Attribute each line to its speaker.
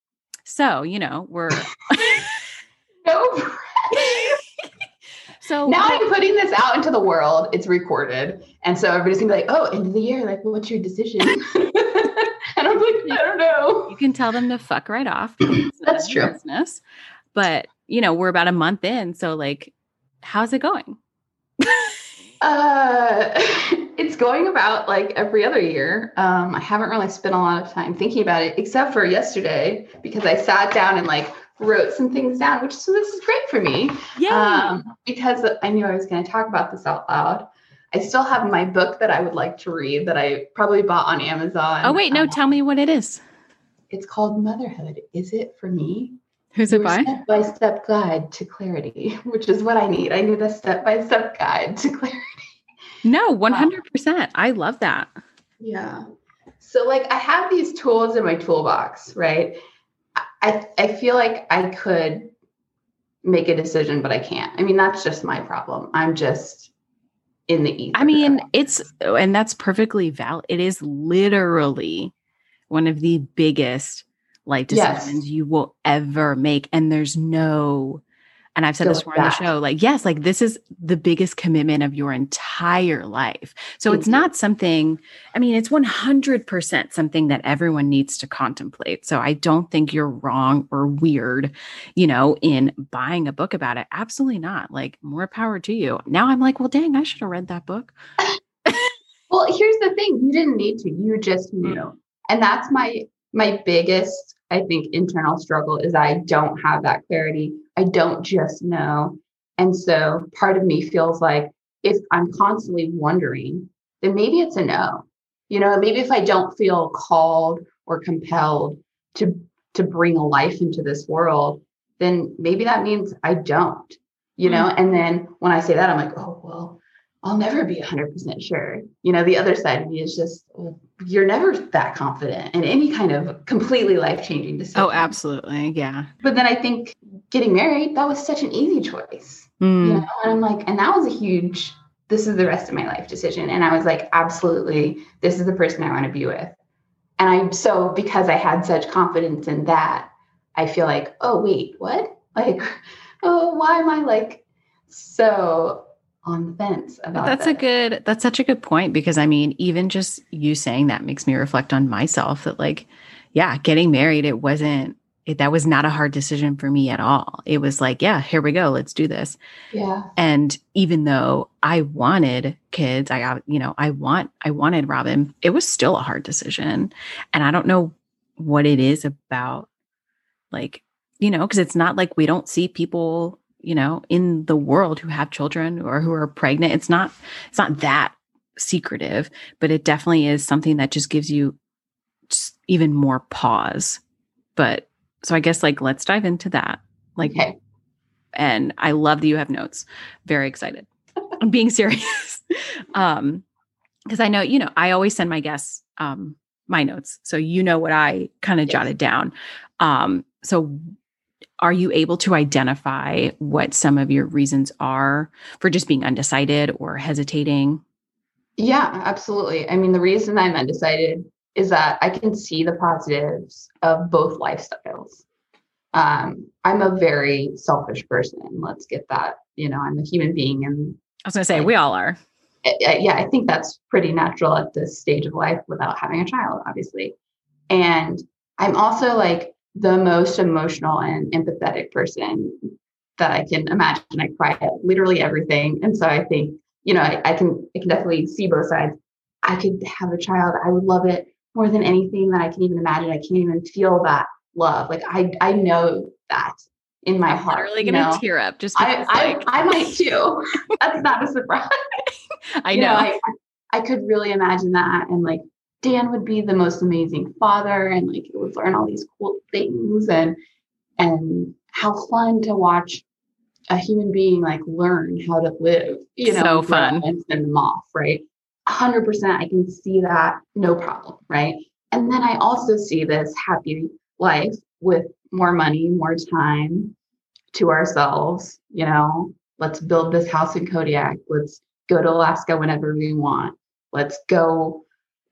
Speaker 1: so you know we're
Speaker 2: no so now I'm putting this out into the world. It's recorded. And so everybody's gonna be like, oh, end of the year, like, what's your decision? and I'm like, I don't know.
Speaker 1: You can tell them to fuck right off.
Speaker 2: That's true.
Speaker 1: Business. But you know, we're about a month in. So like, how's it going?
Speaker 2: Uh it's going about like every other year. Um, I haven't really spent a lot of time thinking about it, except for yesterday, because I sat down and like wrote some things down, which so this is great for me.
Speaker 1: Yeah. Um,
Speaker 2: because I knew I was going to talk about this out loud. I still have my book that I would like to read that I probably bought on Amazon.
Speaker 1: Oh wait, no, um, tell me what it is.
Speaker 2: It's called Motherhood. Is it for me?
Speaker 1: Who's it by?
Speaker 2: Step by step guide to clarity, which is what I need. I need a step by step guide to clarity.
Speaker 1: No, 100%. Um, I love that.
Speaker 2: Yeah. So, like, I have these tools in my toolbox, right? I, I feel like I could make a decision, but I can't. I mean, that's just my problem. I'm just in the ether.
Speaker 1: I mean, it's, and that's perfectly valid. It is literally one of the biggest life decisions yes. you will ever make. And there's no and I've said this before on the show, like, yes, like this is the biggest commitment of your entire life. So it's you. not something, I mean, it's 100% something that everyone needs to contemplate. So I don't think you're wrong or weird, you know, in buying a book about it. Absolutely not. Like, more power to you. Now I'm like, well, dang, I should have read that book.
Speaker 2: well, here's the thing you didn't need to, you just knew. Mm. And that's my, my biggest I think internal struggle is I don't have that clarity. I don't just know. And so part of me feels like if I'm constantly wondering, then maybe it's a no. You know, maybe if I don't feel called or compelled to to bring a life into this world, then maybe that means I don't. You know, mm-hmm. and then when I say that, I'm like, oh well, I'll never be 100% sure. You know, the other side of me is just, you're never that confident in any kind of completely life changing decision.
Speaker 1: Oh, absolutely. Yeah.
Speaker 2: But then I think getting married, that was such an easy choice. Mm. You know, and I'm like, and that was a huge, this is the rest of my life decision. And I was like, absolutely, this is the person I want to be with. And I'm so, because I had such confidence in that, I feel like, oh, wait, what? Like, oh, why am I like so on the fence about
Speaker 1: that's
Speaker 2: this.
Speaker 1: a good that's such a good point because i mean even just you saying that makes me reflect on myself that like yeah getting married it wasn't it, that was not a hard decision for me at all. It was like yeah here we go let's do this.
Speaker 2: Yeah.
Speaker 1: And even though i wanted kids i got you know i want i wanted robin it was still a hard decision. And i don't know what it is about like you know because it's not like we don't see people you know in the world who have children or who are pregnant it's not it's not that secretive, but it definitely is something that just gives you just even more pause. But so I guess like let's dive into that. Like, okay. and I love that you have notes. Very excited. I'm being serious. um, because I know, you know, I always send my guests um my notes. So you know what I kind of yes. jotted down. Um, so are you able to identify what some of your reasons are for just being undecided or hesitating?
Speaker 2: Yeah, absolutely. I mean, the reason I'm undecided is that I can see the positives of both lifestyles. Um, I'm a very selfish person. Let's get that. You know, I'm a human being, and
Speaker 1: I was going to say we all are.
Speaker 2: Yeah, I think that's pretty natural at this stage of life without having a child, obviously. And I'm also like the most emotional and empathetic person that I can imagine. I cry at literally everything. And so I think, you know, I, I can I can definitely see both sides. I could have a child. I would love it more than anything that I can even imagine. I can't even feel that love. Like I I know that in my
Speaker 1: I'm
Speaker 2: heart.
Speaker 1: Literally gonna you know? tear up just
Speaker 2: I, like... I, I might too. That's not a surprise.
Speaker 1: I know. know I,
Speaker 2: I could really imagine that and like Dan would be the most amazing father and like he would learn all these cool things and and how fun to watch a human being like learn how to live, you know,
Speaker 1: so fun
Speaker 2: and send them off, right? 100% I can see that no problem, right? And then I also see this happy life with more money, more time to ourselves, you know, let's build this house in Kodiak. Let's go to Alaska whenever we want. Let's go